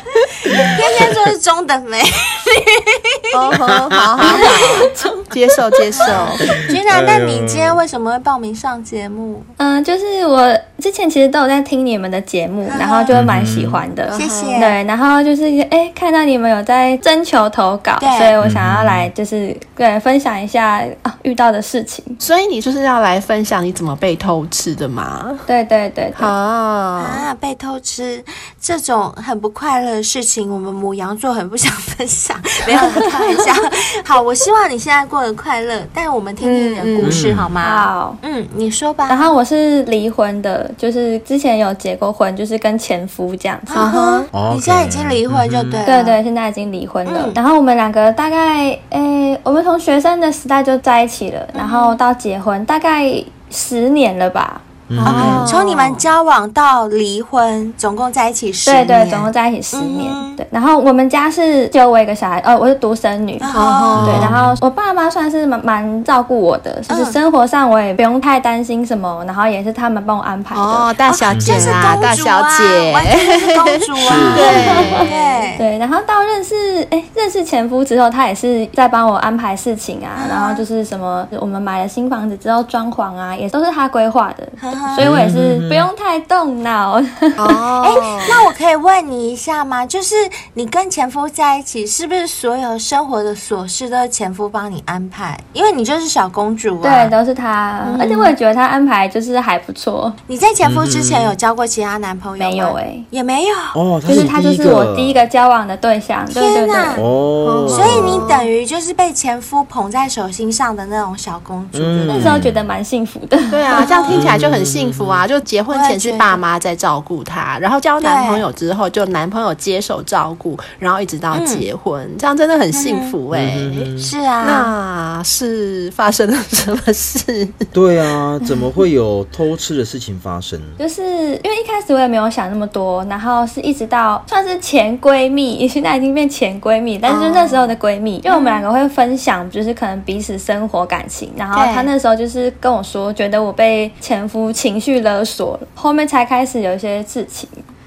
天蝎座是中等美， 哦，好好好，接受接受。君娜，啊那你今天为什么会报名上节目？嗯，就是我之前其实都有在听你们的节目，然后就会蛮喜欢的。嗯谢谢。对，然后就是哎，看到你们有在征求投稿对，所以我想要来就是对分享一下啊遇到的事情。所以你就是要来分享你怎么被偷吃的嘛？对对对对，啊，啊，被偷吃这种很不快乐的事情，我们母羊座很不想分 享。没有啦，开玩笑。好，我希望你现在过得快乐，但我们听听你的故事、嗯好吗？好。嗯，你说吧。然后我是离婚的，就是之前有结过婚，就是跟前夫这样子。啊哈哦，你现在已经离婚就对了。对啊对，现在已经离婚了。嗯然后我们两个大概，诶，我们从学生的时代就在一起了，然后到结婚大概十年了吧。哦从你们交往到离婚，总共在一起十对年。对，总共在一起十年。嗯哼对，然后我们家是只有我一个小孩，呃，我是独生女。哦对，然后我爸妈算是蛮蛮照顾我的，就是嗯生活上我也不用太担心什么，然后也是他们帮我安排的。哦，大小姐就是公主啦，啊，大小姐，完全就是公主啊对对。对，然后到认识哎认识前夫之后，他也是在帮我安排事情嗯啊，然后就是什么我们买了新房子之后装潢啊，也都是他规划的，嗯对所以我也是不用太动脑。哦，哎那我可以问你一下吗？就是你跟前夫在一起，是不是所有生活的琐事都是前夫帮你安排？因为你就是小公主啊。 对，，都是他，嗯而且我也觉得他安排就是还不错，你在前夫之前有交过其他男朋友吗？没有哎也没有。哦，他就是是他就是我第一个个嗯交往的对象。对对天哪对。哦，所以你等于就是被前夫捧在手心上的那种小公主，嗯对不那对时候觉得蛮幸福的，对啊，这样听起来就很幸福啊！就结婚前我也觉是得爸妈在照顾她，然后交男朋友之后就男朋友接手照顾，然后一直到结婚，这样真的很幸福哎、是啊，那是发生了什么事？对啊，怎么会有偷吃的事情发生？就是因为一开始我也没有想那么多，然后是一直到算是前闺蜜，现在已经变前闺蜜，但是就那时候的闺蜜，因为我们两个会分享，就是可能彼此生活感情，然后对她那时候就是跟我说，觉得我被前夫情绪勒索了，后面才开始有一些事情，